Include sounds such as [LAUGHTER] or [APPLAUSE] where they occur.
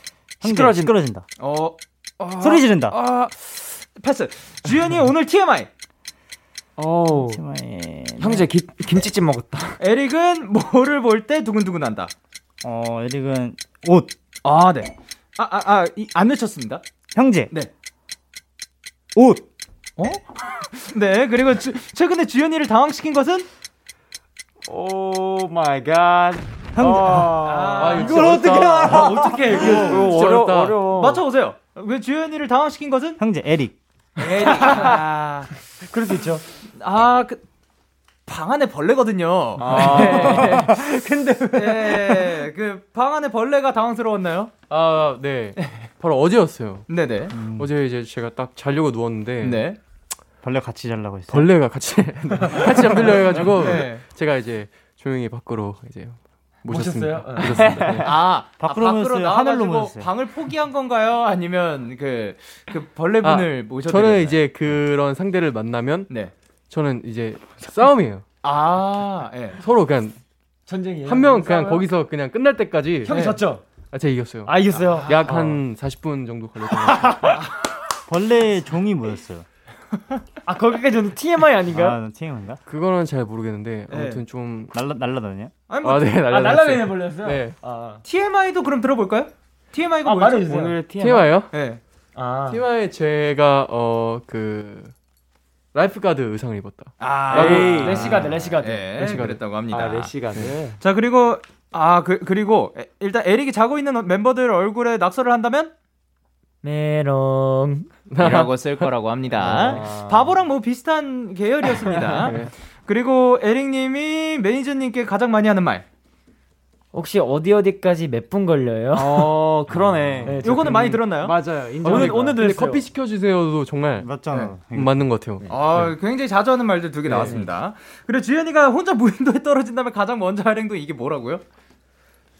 형제, 시끄러진다. 시끄러진다. 어, 어, 소리 지른다. 아, 패스. 주연이 오늘 TMI. 어. 정말- 형제 기, 김치찜 먹었다. 에릭은 뭐를 볼 때 두근두근한다. 어, 에릭은 옷. 아, 네. 아, 아, 아, 이, 안 외쳤습니다. 형제. 네. 옷. 어? [LAUGHS] 네. 그리고 주- 최근에 주연이를 당황시킨 것은 오 마이 갓. 형제. 아, 이걸 어떻게 알아? 어떻게 이거 이거 진짜 어려 어렵다. 어려워. 맞춰 보세요. 왜 주연이를 당황시킨 것은? 형제 에릭. [LAUGHS] 에릭. 아, 그럴 수 있죠. 아 그, 방 안에 벌레거든요. [LAUGHS] 근데 왜? 네, 그방 안에 벌레가 당황스러웠나요? 아 네. 바로 어제였어요. 네네. 어제 이제 제가 딱 자려고 누웠는데 네. 벌레 같이 자려고 했어요. 벌레가 같이 같이 잠들려 해가지고 네. 제가 이제 조용히 밖으로 이제 모셨습니다. 모셨어요? 모셨습니다. 네. 아, 밖으로 아, 모였어요? 나와가지고 하늘로 모였어요? 방을 포기한 건가요? 아니면 그, 그 벌레분을 모셔 아, 저는 이제 그런 상대를 만나면 네. 저는 이제 싸움이에요. 아, 예. 서로 그냥 전쟁이에요. 한 명 그냥 거기서 그냥 끝날 때까지 예, 형이 졌죠. 아, 제가 이겼어요. 아 이겼어요. 약 한 40분 정도 걸렸던 것 같아요. 벌레 종이 뭐였어요? 아 거기까지는 TMI 네. 아닌가요? 아, TM인가? 그거는 잘 모르겠는데 네. 아무튼 좀 날라 날라다녀? 아니 뭐 아, 네, 아, 날라 날라다니는 벌레였어요. 네. 아, TMI도 그럼 들어볼까요? TMI가 아 뭐였죠? 말해주세요. 오늘 TMI. TMI요? 예. 아, TMI 제가 어 그 라이프가드 의상을 입었다. 아, 라고- 에이. 레시가드, 레시가드. 네. 예, 레시가드. 그랬다고 합니다. 아, 내 시간에. 자, 그리고 아, 그, 그리고 에- 일단 에릭이 자고 있는 멤버들 얼굴에 낙서를 한다면 메롱. 이라고 쓸 거라고 합니다. 네. 바보랑 뭐 비슷한 [LAUGHS] 계열이었습니다. 그리고 에릭 님이 매니저님께 가장 많이 하는 말. 혹시 어디 어디까지 몇 분 걸려요? 어 그러네. 네, 저 아, 요거는 그- 많이 들었나요? 맞아요. 인정. 오늘 오늘도 오늘 했어요. 커피 시켜 주세요도 정말 맞잖아. 맞는 것 같아요. 아, 굉장히 자주 하는 말들 네. 두 개 나왔습니다. 그리고 주현이가 혼자 무인도에 떨어진다면 가장 먼저 할 행동 이게 뭐라고요?